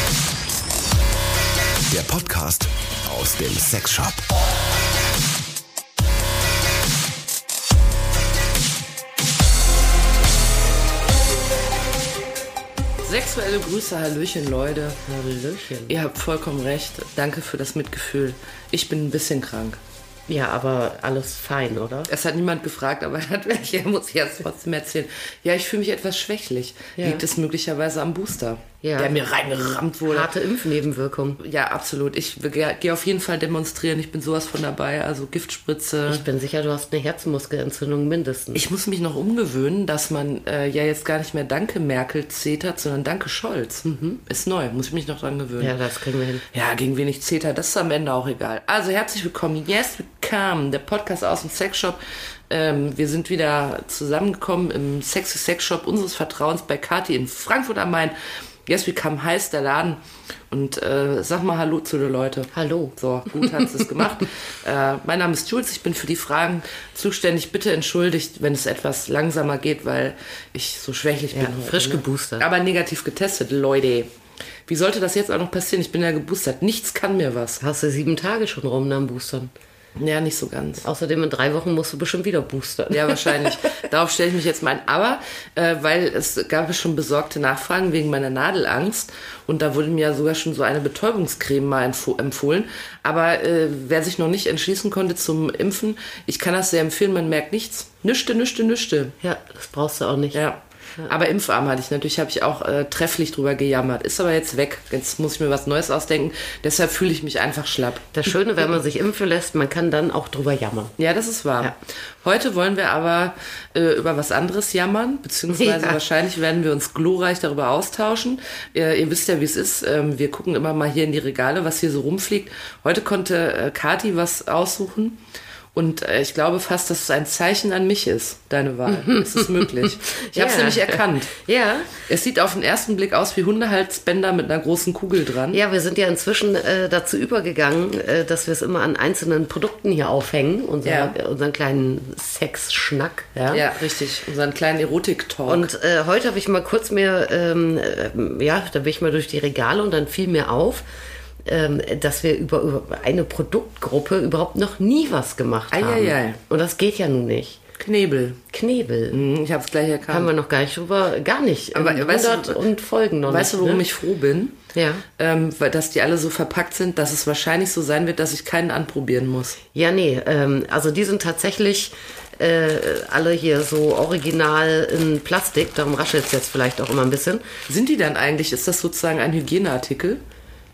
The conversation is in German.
Der Podcast aus dem Sexshop. Sexuelle Grüße, Hallöchen, Leute. Hallöchen. Ihr habt vollkommen recht. Danke für das Mitgefühl. Ich bin ein bisschen krank. Ja, aber alles fein, oder? Es hat niemand gefragt, aber er hat welche, muss ich jetzt trotzdem erzählen. Ja, ich fühle mich etwas schwächlich. Ja. Liegt es möglicherweise am Booster, Ja. der mir reingerammt wurde. Harte Impfnebenwirkung. Ja, absolut. Ich gehe auf jeden Fall demonstrieren. Ich bin sowas von dabei. Also Giftspritze. Ich bin sicher, du hast eine Herzmuskelentzündung mindestens. Ich muss mich noch umgewöhnen, dass man äh, ja jetzt gar nicht mehr Danke Merkel zetert, sondern Danke Scholz. Ist neu, muss ich mich noch dran gewöhnen. ja, das kriegen wir hin. Ja, gegen wen ich zetert, das ist am Ende auch egal. Also herzlich willkommen. Yes, we come. Der Podcast aus dem Sexshop. Ähm, wir sind wieder zusammengekommen im Sexy Sexshop unseres Vertrauens bei Kati in Frankfurt am Main. Yes, we come heißt der Laden. Und äh, sag mal Hallo zu den Leuten. Hallo. So, gut hat es gemacht. äh, mein Name ist Jules, ich bin für die Fragen zuständig. Bitte entschuldigt, wenn es etwas langsamer geht, weil ich so schwächlich bin. heute, frisch ne? geboostert. Aber negativ getestet, Leute. Wie sollte das jetzt auch noch passieren? Ich bin ja geboostert. Nichts kann mir was. Hast du sieben Tage schon rum nach dem Boostern. Ja, nicht so ganz. Außerdem in drei Wochen musst du bestimmt wieder boostern. Ja, wahrscheinlich. Darauf stelle ich mich jetzt mal ein. Aber, äh, weil es gab schon besorgte Nachfragen wegen meiner Nadelangst. Und da wurde mir ja sogar schon so eine Betäubungscreme mal empfo- empfohlen. Aber äh, wer sich noch nicht entschließen konnte zum Impfen, ich kann das sehr empfehlen, man merkt nichts. Nüschte, nüschte, nüschte. Ja, das brauchst du auch nicht. Ja. Aber Impfarm hatte ich natürlich, habe ich auch äh, trefflich drüber gejammert. Ist aber jetzt weg. Jetzt muss ich mir was Neues ausdenken. Deshalb fühle ich mich einfach schlapp. Das Schöne, wenn man sich impfen lässt, man kann dann auch drüber jammern. Ja, das ist wahr. Ja. Heute wollen wir aber äh, über was anderes jammern, beziehungsweise Ja. wahrscheinlich werden wir uns glorreich darüber austauschen. Äh, ihr wisst ja, wie es ist. Ähm, wir gucken immer mal hier in die Regale, was hier so rumfliegt. Heute konnte äh, Kati was aussuchen. Und äh, ich glaube fast, dass es ein Zeichen an mich ist, deine Wahl. es ist möglich. Ich habe es nämlich erkannt. Ja, Es sieht auf den ersten Blick aus wie Hundehalsbänder mit einer großen Kugel dran. ja, wir sind ja inzwischen äh, dazu übergegangen, äh, dass wir es immer an einzelnen Produkten hier aufhängen, unser, Ja. unseren kleinen Sexschnack. Ja. Ja, richtig. Unseren kleinen Erotik-Talk. Und äh, heute habe ich mal kurz mir, ähm, äh, ja, da bin ich mal durch die Regale und dann fiel mir auf, dass wir über, über eine Produktgruppe überhaupt noch nie was gemacht haben. Eieiei. Und das geht ja nun nicht. Knebel. Knebel. Hm, Ich habe es gleich erkannt. Haben wir noch gar nicht drüber, gar nicht. Aber In weißt du- 100 und Folgen noch Weißt du, nicht. worum ne? ich froh bin? Ja. Ähm, weil, dass die alle so verpackt sind, dass es wahrscheinlich so sein wird, dass ich keinen anprobieren muss. Ja, nee, ähm, also die sind tatsächlich äh, alle hier so original in Plastik, darum raschelt es jetzt vielleicht auch immer ein bisschen. Sind die dann eigentlich, ist das sozusagen ein Hygieneartikel?